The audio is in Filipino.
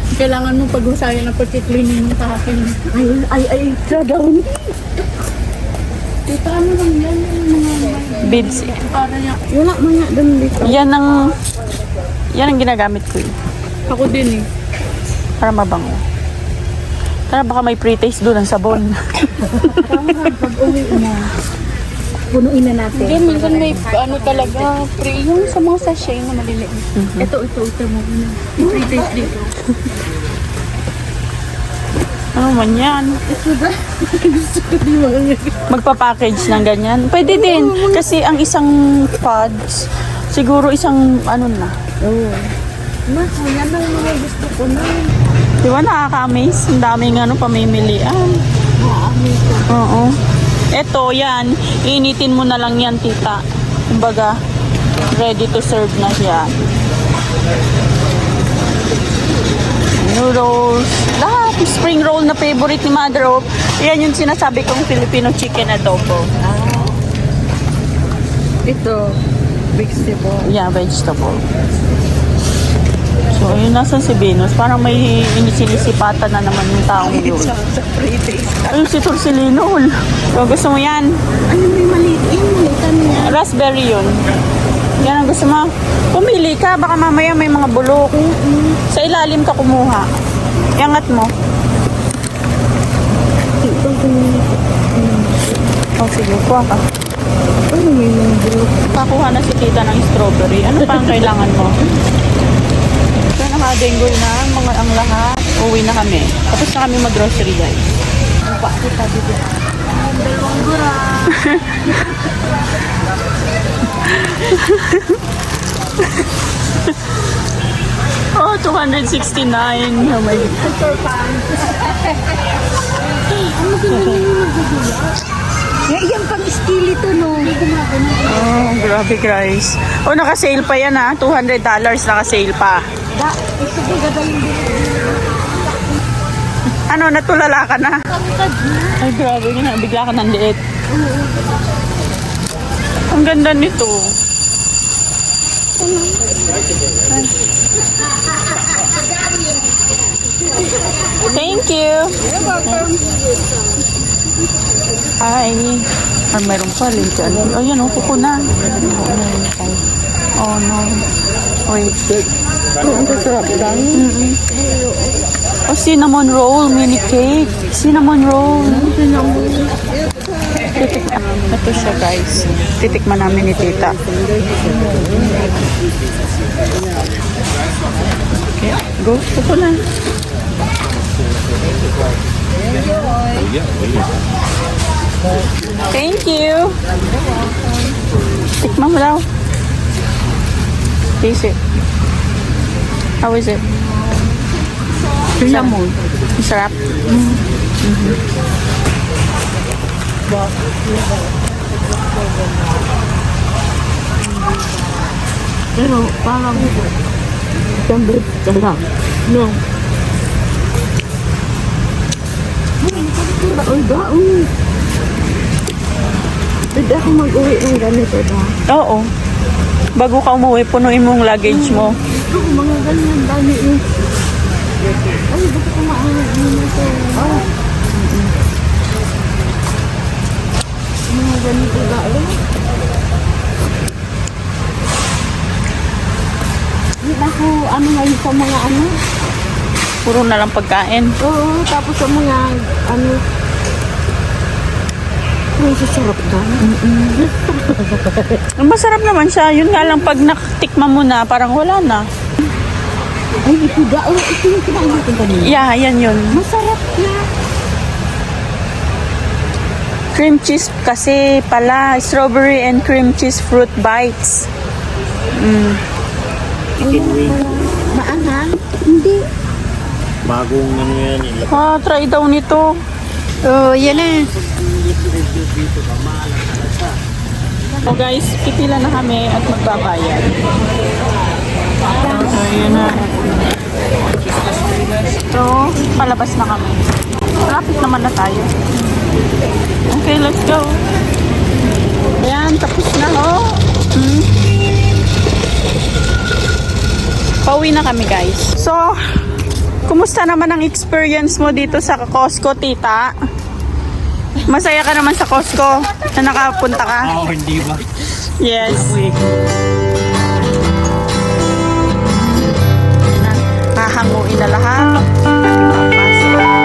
Kailangan mo pag-usayan na pagkiklinin mo sa akin. Ay, ay, ay. Sa daon. Tita, ano lang yan? Yung mga Beads. para niya. Wala mga doon dito. Yan ang, yan ang ginagamit ko eh. Ako din eh. Para mabango. Tara, baka may pre-taste doon ang sabon. Pag uwi mo, punuin na natin. Hindi, minsan may ano talaga, pre, yung sa mga sachet na maliliit. Ito, ito, ito mo. Yung pre-taste dito. Ano man yan? Gusto ko di mga Magpa-package ng ganyan. Pwede din. Kasi ang isang pods, siguro isang ano na. Oo. Mas, yan ang mga gusto ko na. Di ba nakaka-amaze? Ang daming ano, pamimilian. Maamis ko. Oo. Ito, yan. Initin mo na lang yan, tita. Kumbaga, ready to serve na siya. noodles, lahat. Spring roll na favorite ni Mother of. Yan yung sinasabi kong Filipino chicken adobo. Ito, vegetable. Yeah, vegetable. So, yun nasa si Venus. Parang may inisinisipatan na naman yung taong yun. Ayun si Torsilino. So, gusto mo yan? Ano may maliit yun? Kanya. Raspberry yun. Yan ang gusto mo. Pumili ka, baka mamaya may mga bulok. Sa ilalim ka kumuha. Iangat mo. Oh, sige, kuha ka. Ano may mga bulok? Pakuha na si tita ng strawberry. Ano pa ang kailangan mo? So, nakadengoy na ang mga ang lahat. Uwi na kami. Tapos na kami mag-grocery guys. Oh, 269. Oh my Eh, yan pang steel ito, no? Oh, grabe guys. Oh, naka-sale pa yan ha. $200 naka-sale pa. Da, ito ba gagaling din? Ano, natulala ka na? Ay, grabe nga. Bigla ka ng liit. Ang ganda nito. Thank you. You're welcome. Ay, meron pa rin dyan. Oh, yan, oh, kuko na. Oh, no. Wait. Ang sarap lang. Mm-mm. Oh, cinnamon roll, mini cake. Cinnamon roll. Titikman. Ito siya, guys. Titikman namin ni tita. Okay, go. Kuko na. Thank you. Tikman mo daw. Taste it. How is it? Cinnamon. Sarap. Pero parang siyempre ka lang. No. Ay, daon. Pwede ako mag-uwi ng ganito ba? Oo. Bago ka umuwi, punuin mo yung luggage mo. Ito, mga ganyan dami eh. Ay, ko maaari mo ito. Ah. Mga ganito mo? Hindi ako, ano ngayon sa mga ano? Puro na lang pagkain. Oo, tapos sa mga, ano, ay, sasarap ka. Masarap naman siya. Yun nga lang, pag naktikma mo na, parang wala na. Ay, ito da. Oh, ito yung kinain natin kanina. Yeah, yan yun. Masarap na. Cream cheese kasi pala. Strawberry and cream cheese fruit bites. Mm. Maanghang? Hindi. Bagong ano yan. ilap- Ah, try daw nito. Oh, yan na. So guys, pipila na kami at magbabayad. So, yun na. So, palabas na kami. Traffic naman na tayo. Okay, let's go. Ayan, tapos na oh. Hmm. Pauwi na kami guys. So, kumusta naman ang experience mo dito sa Costco, tita? Masaya ka naman sa Costco na nakapunta ka? Oo, hindi ba? Yes. 走了哈